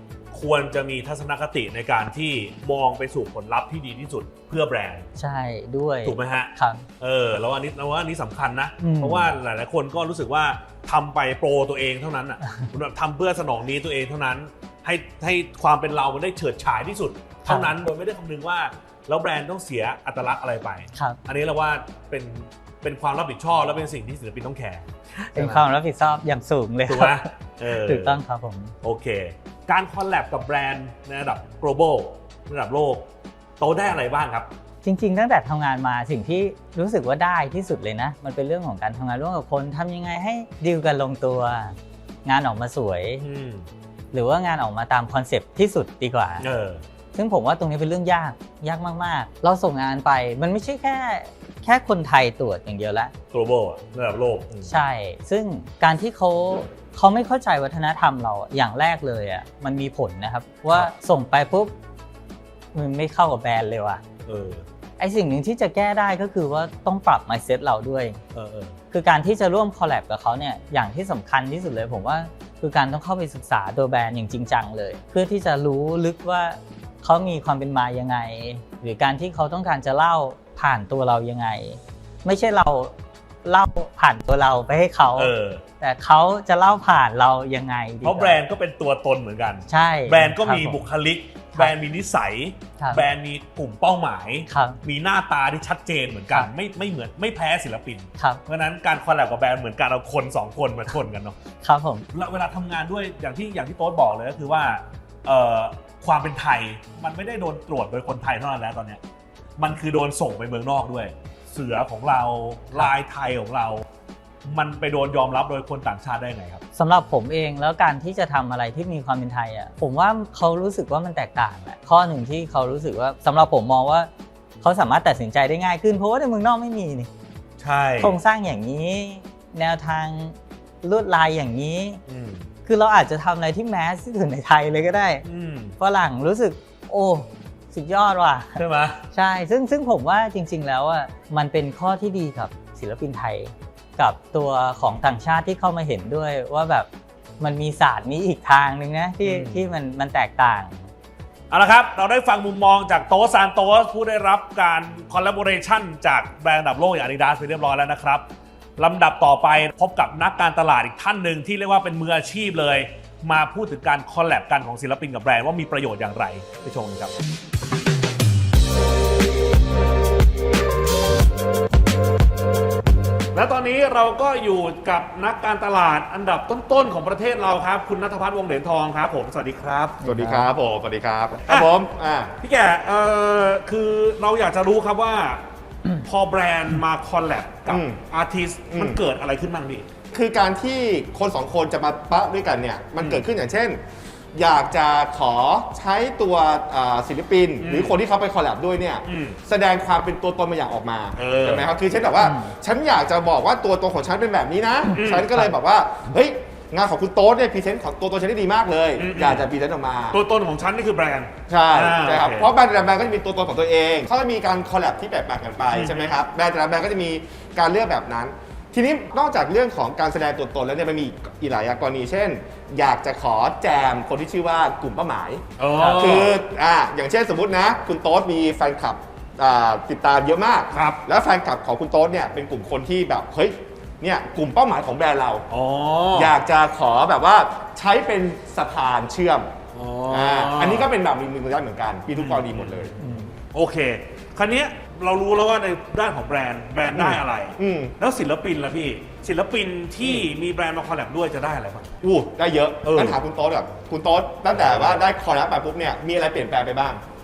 ควรจะมีทัศนคติในการที่มองไปสู่ผลลัพธ์ที่ดีที่สุดเพื่อแบรนด์ ใช่ด้วยถูกไหมฮะ ครับ เออแล้วอันนี้เราว่าอันนี้สำคัญนะ อืมเพราะว่าหลาย ๆ คนก็รู้สึกว่าทำไปโปรตัวเองเท่านั้นอะคุณแบบทำเพื่อสนองนี้ตัวเองเท่านั้น ให้ให้ความเป็นเรามันได้เฉิดฉายที่สุด เท่านั้นโดยไม่ได้คำนึงว่าแล้วแบรนด์ต้องเสียอัตลักษณ์อะไรไป ครับ อันนี้เราว่าเป็นเป็นความรับผิดชอบและเป็นสิ่งที่ศิลปินต้องแคร์เป็นความรับผิดชอบอย่างสูงเลยถูกคไหมรับเออถูกต้องครับผม โอเค การคอลแลบกับแบรนด์ในระดับ global ระดับโลก โตได้อะไรบ้างครับ จริง ๆ ตั้งแต่ทำงานมาสิ่งที่รู้สึกว่าได้ที่สุดเลยนะ มันเป็นเรื่องของการทำงานร่วมกับคนทำยังไงให้ดีลกันลงตัว งานออกมาสวยอืมหรือว่างานออกมาตามคอนเซปต์ที่สุดดีกว่าเออซึ่งผมว่าตรงนี้เป็นเรื่องยากยากมาก ๆ เราส่งงานไปมันไม่ใช่แค่แค่คนไทยตรวจอย่างเดียวละ global อะระดับโลกอืมใช่ ซึ่งการที่เขา เขาไม่เข้าใจวัฒนธรรมเราอะอย่างแรกเลยอะมันมีผลนะครับ ว่าส่งไปปุ๊บมันไม่เข้ากับแบรนด์เลยว่ะเออไอสิ่งหนึ่งที่จะแก้ได้ก็คือว่าต้องปรับ mindset เราด้วยเออเออคือการที่จะร่วมคอลแลบกับเขาเนี่ยอย่างที่สำคัญที่สุดเลย ผมว่าคือการต้องเข้าไปศึกษาตัวแบรนด์อย่างจริงจังเลย เพื่อที่จะรู้ลึกว่าเขามีความเป็นมายังไง หรือการที่เขาต้องการจะเล่าผ่านตัวเรายังไง ไม่ใช่เรา เล่าผ่านตัวเราไปให้เขา เออ แต่เขาจะเล่าผ่านเรายังไงดีเพราะกว่แบรนด์ก็เป็นตัวตนเหมือนกัน ใช่แบรนด์ก็มีครับผบุคลิก แบรนด์มีนิสัย ครับแบรนด์มีกลุ่มเป้าหมาย ครับ มีหน้าตาที่ชัดเจนเหมือนกัน ครับ ไม่ไม่เหมือนไม่แพ้ศิลปิน ครับเพราะฉะนั้นการคอลแลบกับแบรนด์เหมือนการเอาคนสองคนมาชนกันเนาะ ครับผม แล้วเวลาทำงานด้วยอย่างที่อย่างที่โต๊ดบอกเลยก็คือว่าเอ่อความเป็นไทยมันไม่ได้โดนตรวจโดยคนไทยเท่านั้นแล้วตอนเนี้ยมันคือโดนส่งไปเมืองนอกด้วย เสือของเราลายไทยของเรา มันไปโดนยอมรับโดยคนต่างชาติได้ไงครับสำหรับผมเองแล้วการที่จะทำอะไรที่มีความเป็นไทยอะผมว่าเขารู้สึกว่ามันแตกต่างแหละข้อหนึ่งที่เขารู้สึกว่าสำหรับผมมองว่าเขาสามารถตัดสินใจได้ง่ายขึ้นเพราะว่าในเมืองนอกไม่มีนี่ใช่โครงสร้างอย่างนี้ แนวทางลวดลายอย่างนี้อืมคือเราอาจจะทำอะไรที่แมสที่สุดในไทยเลยก็ได้อืมฝรั่งรู้สึก โอ้ สุดยอดว่ะ ใช่ไหมใช่ ซึ่งซึ่งผมว่าจริง ๆ แล้วอะมันเป็นข้อที่ดีกับศิลปินไทย กับตัวของต่างชาติที่เข้ามาเห็นด้วยว่าแบบมันมีศาสตร์นี้อีกทางหนึ่งนะที่ที่มันมันแตกต่าง เอาละครับ เราได้ฟังมุมมองจากโตซานโตสผู้ได้รับการคอลลาบอร์เรชันจากแบรนด์ระดับโลกอย่าง Adidas ไปเรียบร้อยแล้วนะครับลำดับต่อไปพบกับนักการตลาดอีกท่านหนึ่งที่เรียกว่าเป็นมืออาชีพเลย มาพูดถึงการคอลแลบกันของศิลปินกับแบรนด์ว่ามีประโยชน์อย่างไรไปชมกันครับ และตอนนี้เราก็อยู่กับนักการตลาดอันดับต้นๆของประเทศเราครับ คุณนัทพัฒน์วงศ์เหรียญทองครับ ผมสวัสดีครับ สวัสดีครับผมสวัสดีครับครับผมอ่าพี่แก่เอ่อคือเราอยากจะรู้ครับว่า พอแบรนด์มาคอลแลบกับอืมอาร์ติสอืม มันเกิดอะไรขึ้นบ้างพี่ คือการที่คนสองคนจะมาปะด้วยกันเนี่ยมันอืมเกิดขึ้นอย่างเช่น อยากจะขอใช้ตัวอ่าศิลปินอืมหรือคนที่เขาไปคอลแลบด้วยเนี่ยอืมแสดงความเป็นตัวตนบางอย่างออกมาเออ ใช่ไหมครับคือเช่นแบบว่าอืมฉันอยากจะบอกว่าตัวตนของฉันเป็นแบบนี้นะอืมฉันก็เลยแบบว่าเฮ้ยงานของคุณโต๊ดเนี่ยพรีเซนต์ของตัวตนฉันได้ดีมากเลย อืม อยากจะพรีเซนต์ออกมา ตัวตนของฉันนี่คือแบรนด์ ใช่อ่าใช่ครับ โอเคเพราะแบรนด์แต่ละแบรนด์ก็จะมีตัวตนของตัวเองเขาจะมีการคอลแลบที่แตกต่างกันไปอืมใช่ไหมครับ แบรนด์แต่ละแบรนด์ก็จะมีการเลือกแบบนั้น ทีนี้นอกจากเรื่องของการแสดงตัวตนแล้วเนี่ยมันมีอีกหลายกรณี เช่น อยากจะขอแจมคนที่ชื่อว่ากลุ่มเป้าหมาย อ๋อ คืออ่าอย่างเช่นสมมตินะ คุณโต๊ดมีแฟนคลับอ่าติดตามเยอะมาก ครับ แล้วแฟนคลับของคุณโต๊ดเนี่ยเป็นกลุ่มคนที่แบบเฮ้ยเนี่ยกลุ่มเป้าหมายของแบรนด์เรา อ๋ออยากจะขอแบบว่าใช้เป็นสะพานเชื่อมอ๋ออ่าอันนี้ก็เป็นแบบมีมือได้เหมือนกันมีทุกกรณีหมดเลย โอเค คราวเนี้ยเรารู้แล้วว่าในด้านของแบรนด์แบรนด์ได้อะไรอืม แล้วศิลปินล่ะพี่ ศิลปินที่มีแบรนด์มาคอลแลบด้วยจะได้อะไรบ้าง อู้ได้เยอะเออ งั้นถามคุณโต๊ดแบบคุณโต๊ดตั้งแต่ว่าได้คอร์รัปไปปุ๊บเนี่ยมีอะไรเปลี่ยนแปลงไปบ้าง